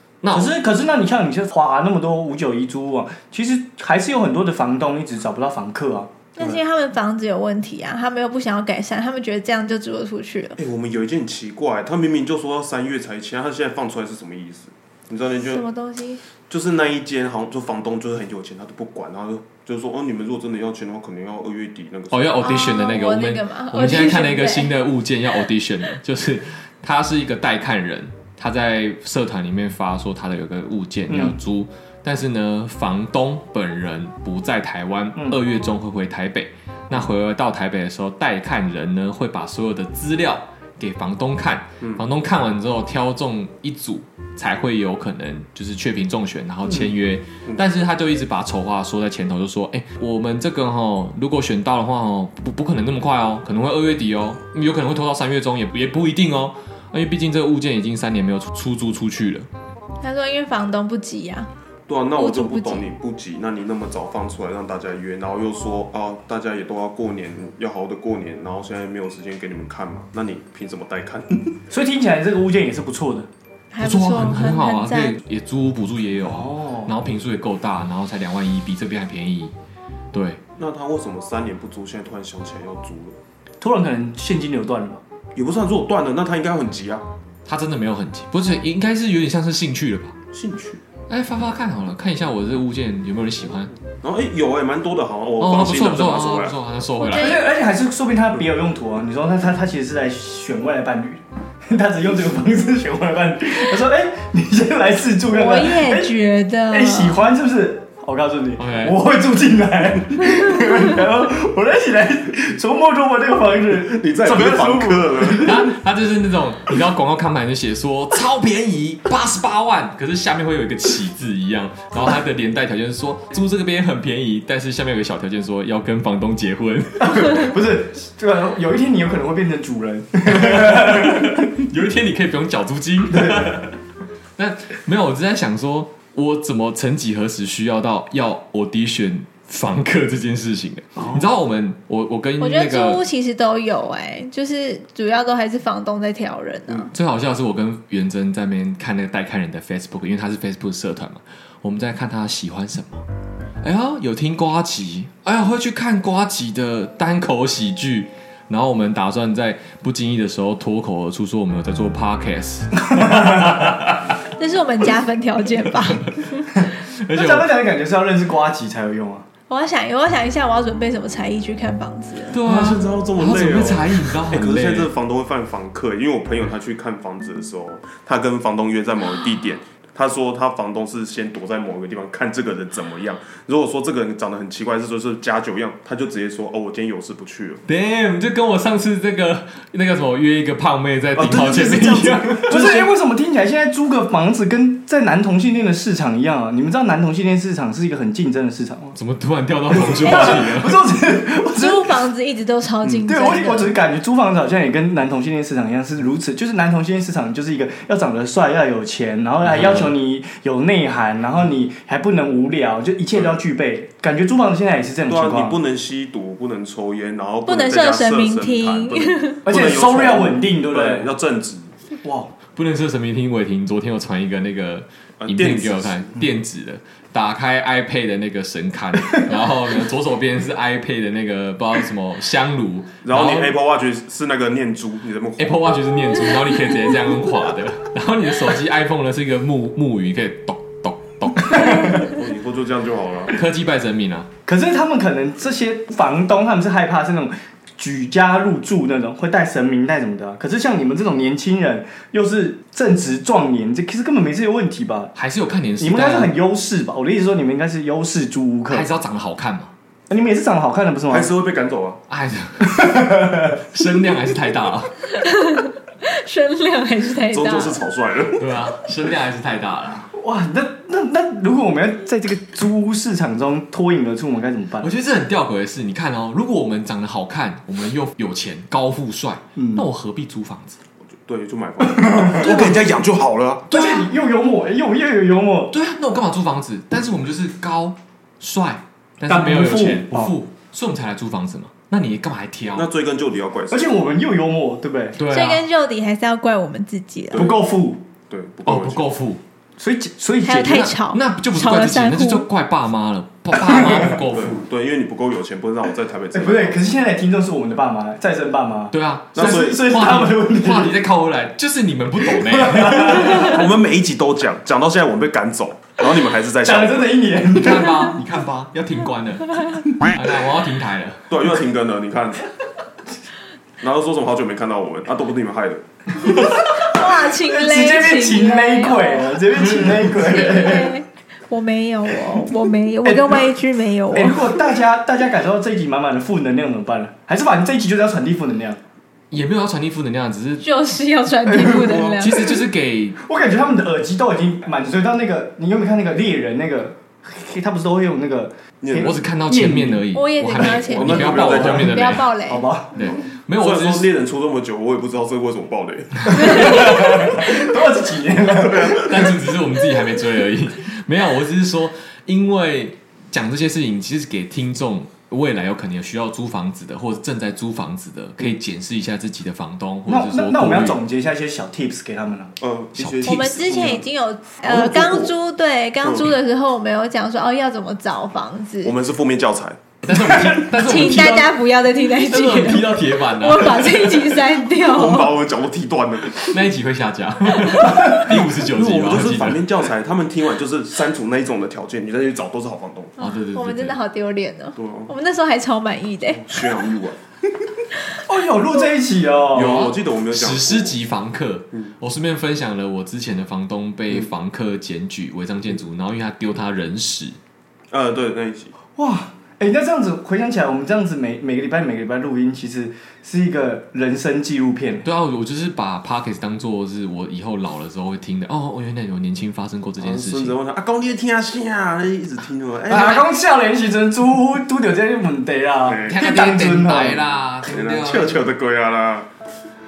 那可我是可是那你像你现在花那么多五九一租屋网，其实还是有很多的房东一直找不到房客啊。那是因为他们房子有问题啊，他们又不想要改善，他们觉得这样就租得出去了。哎、我们有一件很奇怪，他明明就说要三月才签，他现在放出来是什么意思？你知道那什就么东西？就是那一间好像就房东就是很有钱，他都不管，然后就就是说哦，你们如果真的要签的话，可能要二月底那个时候。哦要 audition 的那个，哦我我那个们嘛我们现在看了一个 audition，对新的物件要 audition 的，就是他是一个带看人，他在社团里面发说他的有个物件要租，但是呢，房东本人不在台湾，嗯二月中会回台北。那回到台北的时候，带看人呢会把所有的资料给房东看，房东看完之后挑中一组，才会有可能就是确评中选，然后签约。但是他就一直把丑话说在前头，就说：“哎、我们这个哈，如果选到的话哦，不不可能那么快哦，可能会二月底哦，有可能会拖到三月中，也不也不一定哦。”因为毕竟这个物件已经三年没有出出租出去了，他说因为房东不急呀、啊，对啊，那我就屋主不不懂急你不急，那你那么早放出来让大家约，然后又说啊，大家也都要过年，要好好的过年，然后现在没有时间给你们看嘛，那你凭什么带看？所以听起来这个物件也是不错的还错错，啊，很很好啊，可赞以。也租屋补助也有啊，哦然后平数也够大，然后才两万一，比这边还便宜。对， 那他为什么三年不租，现在突然想起来要租了？突然可能现金流断了吧？也不算，如果断了，那他应该很急啊。他真的没有很急，不是应该是有点像是兴趣了吧？兴趣，哎，发发看好了，看一下我这物件有没有人喜欢。然后哎、有哎、蛮多的，好，我哦，放不心错了，不再错，拿不出错来不。错，他收我回觉而来得。且而且还是说不定他别有用途啊！你说他他他其实是来选未来伴侣， 他只用这个方式选未来伴侣。他说：“哎、你先来试住看看。 我 哎”也觉得，哎、喜欢是不是？我告诉你 OK 我会住进来，然后我再起来琢磨琢磨这个房子，你再也怎不么是房舒服？客了，他他就是那种，你知道广告看板就写说超便宜，八十八万，可是下面会有一个起字一样，然后他的连带条件是说租这个边很便宜，但是下面有个小条件说要跟房东结婚， 不是，这个有一天你有可能会变成主人，有一天你可以不用缴租金。 那没有，我是在想说，我怎么曾几何时需要到要 audition 房客这件事情的？你知道我们，我我跟我觉那得个租屋其实都有哎、就是主要都还是房东在挑人啊。最好笑的是我跟元真在那边看那个带看人的 Facebook，因为他是 Facebook 社团嘛，我们在看他喜欢什么。哎呀，有听瓜吉，哎呀，会去看瓜吉的单口喜剧。然后我们打算在不经意的时候脱口而出说我们有在做 podcast， 这是我们加分条件吧？而且那咱们我两个感觉是要认识瓜吉才有用啊。我要想，我要想一下，我要准备什么才艺去看房子了。 对啊，哇现在要这么然后累准备哦才艺，你知道 哎、可很是累。现在这个房东会犯房客，因为我朋友他去看房子的时候，他跟房东约在某个地点，他说他房东是先躲在某个地方看这个人怎么样。如果说这个人长得很奇怪，是说是假酒样，他就直接说哦，我今天有事不去 了。 Damn，就跟我上次这个那个什么约一个胖妹哦在顶好前 面一样，不是，哎，为什么听起来现在租个房子跟在男同性恋的市场一样啊？你们知道男同性恋市场是一个很竞争的市场吗？怎么突然掉到同 性话题了？不 是，我只是我只是租房子一直都超竞嗯争对的、我，我只是感觉租房子好像也跟男同性恋市场一样是如此，就是男同性恋市场就是一个要长得帅、要有钱，然后还要求你有内涵，然后你还不能无聊，就一切都要具备。感觉租房子现在也是这种对情啊，你况，不能吸毒，不能抽烟，然后不能能在家设设神明坛厅不 能而且不能有收入钱要稳定，对不对对，？要正直。哇，不能设神明听，伟霆昨天有传一个那个呃影片电子给我看，电子的，打开 iPad 的那个神龛，然后呢左手边是 iPad 的那个不知道什么香炉，然后你 Apple Watch 是那个念珠，你怎么哦 Apple Watch 是念珠，然后你可以直接这样用滑的，然后你的手机 iPhone 呢是一个木木鱼，可以咚咚咚，以后就这样就好了。科技拜神明啊，可是他们可能这些房东他们是害怕是那种举家入住那种会带神明带什么的啊、可是像你们这种年轻人又是正值壮年，这其实根本没这些问题吧？还是有看脸你时们应该代、是啊很，优势吧？我的意思说你们应该是优势租屋客，啊还是要长得好看嘛，你们也是长得好看的不是吗还？是会被赶走啊？哎呀， 声量还是太大了，声量还是太终哎大究。是草率 了。对啊，声量还是太大了。哇，那那那如果我们要在这个租屋市场中脱颖而出，我们该怎么办 我？觉得这很吊诡的是，你看哦，如果我们长得好看，我们又有钱、高富帅，那我何必租房子？对，就买房，我给人家养就好了啊。而且你又幽默，哎又又有幽默，对啊，那我干嘛租房子？但是我们就是高帅，但但是没有不有富钱不哦富，所以我们才来租房子嘛。那你干嘛还挑？那追根究底要怪谁？而且我们又幽默，对不对？对追啊，根究底还是要怪我们自己了。不够富，对，不哦够不够富，所以解所以还解有决太那吵，那就不是吵怪了自己，三那就户就。怪爸妈了。爸爸妈不够有 富钱，，对，因为你不够有钱，不能让我在台北哎生活。不对，可是现在的听众是我们的爸妈，再生爸妈，对啊，那所以所以是话他们的问题话题在靠回来，就是你们不懂呢。我们每一集都讲，讲到现在我们被赶走，然后你们还是在讲笑了， 真的一年， 你看吧，你看吧，要停关了，啊那我要停台了。对，又要停更了，你看。然后说什么好久没看到我们，啊，都不是你们害的。哇，情哎直勒，接变情情内勒鬼了，直接变情内 鬼。对 我没有哦，我没有，我哎跟 YG 没有哎，如哦。果大家大家感受到这一集满满的负能量怎么办呢？还是把你这一集就是要传递负能量？也没有要传递负能量，只 是就是要传递负能 量其，实就是给我感觉他们的耳机都已经满足到那个，你有没有看那个猎人那个？嘿他不是都会用那个，你 我只看到前面而已，我也只还没看到前面你不要爆我后面的不要雷。暴雷好。 吧？对，没有，虽我只然说是猎人出这么久，我也不知道这为什么爆雷。都二十几年了，单纯只是我们自己还没追而已。 没有，我只是说，因为讲这些事情，其实给听众未来有可能有需要租房子的，或者正在租房子的，可以检视一下自己的房东，或那者是那说那我们要顾虑总结一下一些小 tips 给他们啊了。嗯，一些小我们之前已经有我呃们做过刚租对刚租的时候，我们有讲说哦要怎么找房子我，们是负面教材，但是我们踢，但是我们请踢大到，家不要再听那一但集是我们踢了，到铁板啊我了，把这一集删我们掉。把我们角落踢断了。那一集会下架， 第五十九因为集我吧，们就我是记得反面教材，他们听完就是删除那一种的条件，你再去找都是好房 东。哦，对对对，我们真的对好丢脸哦对啊！我们那时候还超满意的，宣扬欲望哦，有录这一集哦，有啊，我记得我们有讲史过嗯诗级房客，我顺便分享了我之前的房东被房客检举违章建筑，嗯然后因为他丢他人屎，呃，对那一集，哇，哎、那这样子回想起来，我们这样子每每个礼拜每个礼拜录音，其实是一个人生纪录片。对啊，我我就是把 Pockets 当做是我以后老的时候会听的。哦，我原来有年轻发生过这件事孙情子。问他啊，公爹听啊信啊，一直听着，哎，啊，讲少年时阵拄拄着这些问题 啦，听个你当真电台哦。啦，对不笑对？笑的鬼啊啦，